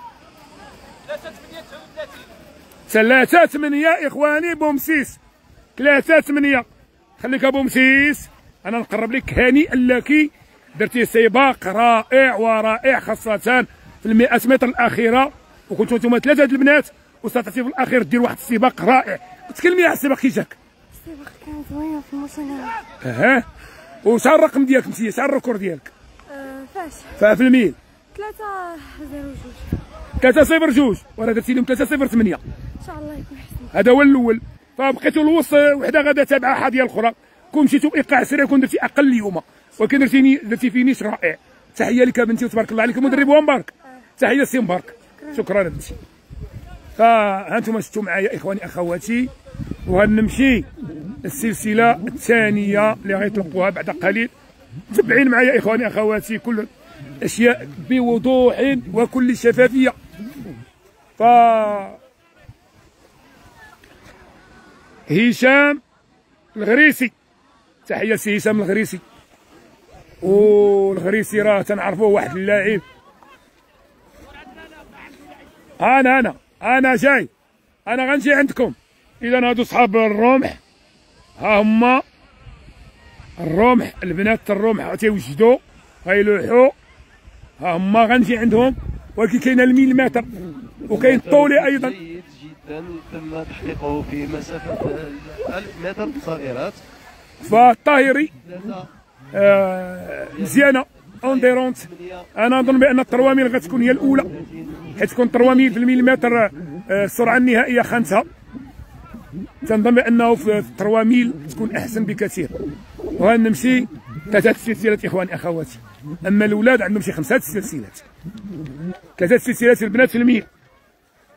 ثلاثة ثمانية إخواني بومسيس ثلاثة ثمانية. خليك أبو مسيس. أنا نقرب لك هنيئا لك درتي سباق رائع ورائع خاصة في المئة متر الأخيرة. وكنتوا أنتم ثلاثة د البنات. واستطعتي في الأخير دير واحد السباق رائع. تكلمي على السباق كي جاك السباق كان زوين في المصنع أها. وشحال الرقم ديالك انت شحال الركور ديالك. آه، فاش ففي الميل. ثلاثة زيرو جوج. 3 0 2 وراه درتي لهم 3 0 8 إن شاء الله يكون حسن هذا هو الأول. فبقيتوا الوسط وحدة غادا تابعة حادية الأخرى. كون مشيتوا بإيقاع سريع كون درتي أقل اليوم. ولكن درتيني درتي فينيش رائع. تحية لك بنتي وتبارك الله عليك المدرب هو مبارك. تحية سي مبارك. شكرا. بنتي. فهانتم شفتوا معايا إخواني أخواتي. وغنمشي السلسله الثانية اللي غيطلقوها بعد قليل. متبعين معايا إخواني أخواتي كل الأشياء بوضوح وكل شفافية. ف هشام الغريسي تحية سي هشام الغريسي. والغريسي راه تنعرفوه واحد اللاعب. أنا أنا أنا جاي. أنا غنجي عندكم. إذا هادو صحاب الرمح ها هما. الرمح البنات الرمح تيوجدوا غيلوحوا ها هما غنجي عندهم ولكن كاين الميليمتر وكاين الطولي أيضا. جيد جدا تم تحقيقه في مسافة 1000 متر صغيرات. فالطاهري آه مزيانة. انديرونت أنا نظن بأن الترواميل غتكون هي الأولى. حيت تكون الترواميل في المليمتر آه، السرعة النهائية خمسة. تنظن بأنه في الترواميل تكون أحسن بكثير. وغنمشي ثلاثة السلسلات إخواني أخواتي. أما الأولاد عندهم شي خمسة السلسلات ثلاثة السلسلات البنات في الميل